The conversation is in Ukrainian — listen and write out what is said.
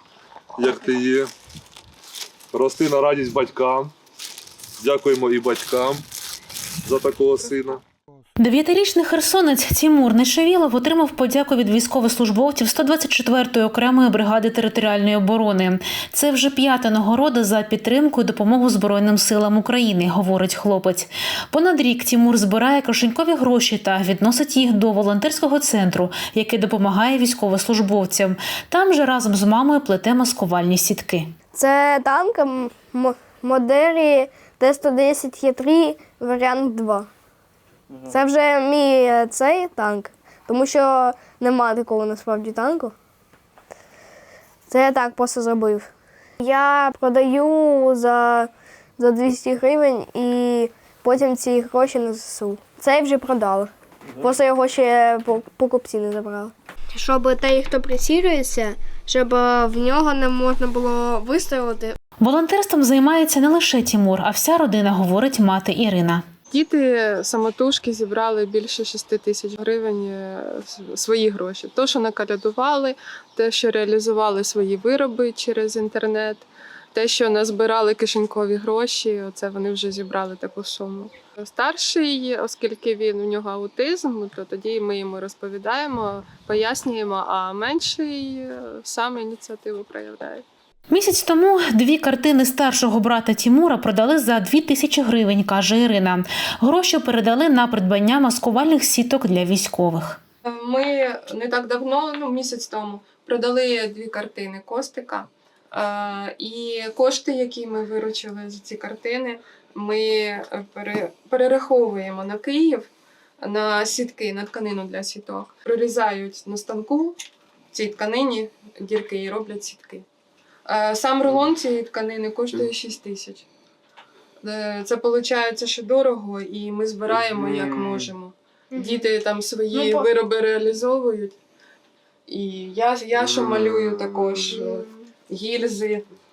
як ти є. Рости на радість батькам. Дякуємо і батькам за такого сина. Дев'ятирічний херсонець Тімур Нешевілов отримав подяку від військовослужбовців 124-ї окремої бригади територіальної оборони. Це вже п'ята нагорода за підтримку і допомогу Збройним силам України, говорить хлопець. Понад рік Тімур збирає кишенькові гроші та відносить їх до волонтерського центру, який допомагає військовослужбовцям. Там же разом з мамою плете маскувальні сітки. Це танк м- м- моделі Т-110 Є3 варіант 2. Це вже мій е, цей танк, тому що нема такого насправді танку. Це я так просто зробив. Я продаю за, за 200 гривень і потім ці гроші на ЗСУ. Це я вже продала. Просто його ще покупці не забрали. Щоб той, хто прицілюється, щоб е, в нього не можна було вистрілити. Волонтерством займається не лише Тімур, а вся родина, говорить мати Ірина. Діти самотужки зібрали більше 6 тисяч гривень е, свої гроші. То, що накалядували, те, що реалізували свої вироби через інтернет, те, що назбирали кишенькові гроші, оце вони вже зібрали таку суму. Старший, оскільки він у нього аутизм, то тоді ми йому розповідаємо, пояснюємо, а менший е, сам ініціативу проявляє. Місяць тому дві картини старшого брата Тімура продали за дві тисячі гривень, каже Ірина. Гроші передали на придбання маскувальних сіток для військових. Ми не так давно, ну місяць тому, продали дві картини Костика. Е, і кошти, які ми виручили за ці картини, ми пере, перераховуємо на Київ на сітки, на тканину для сіток. Прорізають на станку в цій тканині дірки і роблять сітки. Сам рулон цієї тканини коштує 6 тисяч. Е, Це виходить, що дорого, і ми збираємо як можемо. Діти там свої Ну, вироби реалізовують. І я, я що малюю також гільзи